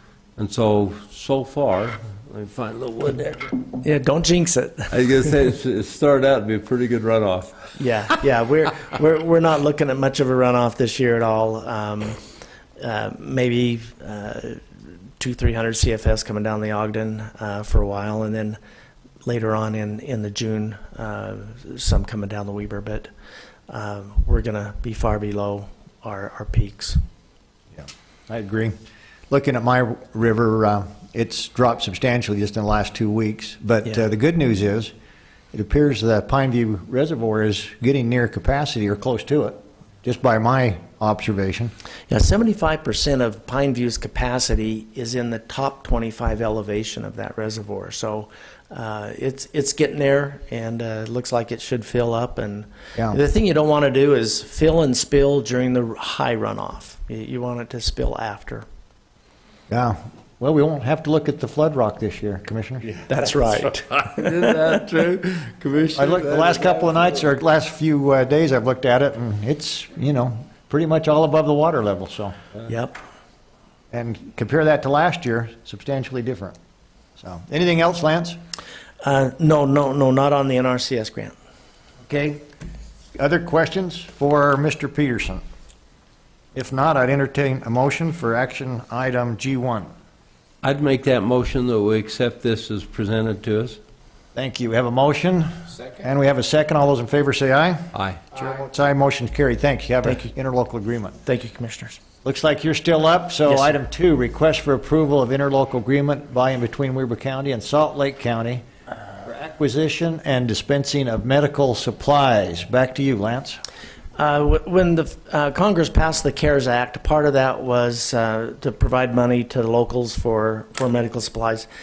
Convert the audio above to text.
And so, so far, let me find a little wood there. Yeah, don't jinx it. I was gonna say, it's- it started out to be a pretty good runoff. Yeah, yeah, we're we're we're not looking at much of a runoff this year at all. Um, uh, maybe uh, two, three hundred CFS coming down the Ogden uh, for a while, and then later on in in the June, uh, some coming down the Weber. But um, we're gonna be far below our our peaks. Yeah, I agree. Looking at my river, uh, it's dropped substantially just in the last two weeks. But Yeah. uh, the good news is, it appears the Pine View Reservoir is getting near capacity or close to it, just by my observation. Now, seventy-five percent of Pine View's capacity is in the top twenty-five elevation of that reservoir. So uh, it's it's getting there, and uh, it looks like it should fill up. And Yeah. the thing you don't want to do is fill and spill during the high runoff. You, you want it to spill after. Yeah. Well, we won't have to look at the flood rock this year, Commissioner. That's right. Isn't that true, Commissioner? I looked the last couple of nights or last few uh, days. I've looked at it, and it's you know pretty much all above the water level. So, yep. and compare that to last year, substantially different. So, anything else, Lance? Uh, no, no, no, not on the NRCS grant. Okay. Other questions for Mr. Peterson? If not, I'd entertain a motion for action item G1. I'd make that motion that we accept this as presented to us. Thank you. We have a motion. Second. And we have a second. All those in favor say aye. Aye. Chair votes aye. Motion carried. Thanks. You have an Thank you. interlocal agreement. Thank you, commissioners. Looks like you're still up. So Yes, sir. item two, request for approval of interlocal agreement by and between Weber County and Salt Lake County for acquisition and dispensing of medical supplies. Back to you, Lance. Uh, wh- When the uh, Congress passed the CARES Act, part of that was uh, to provide money to the locals for, for medical supplies.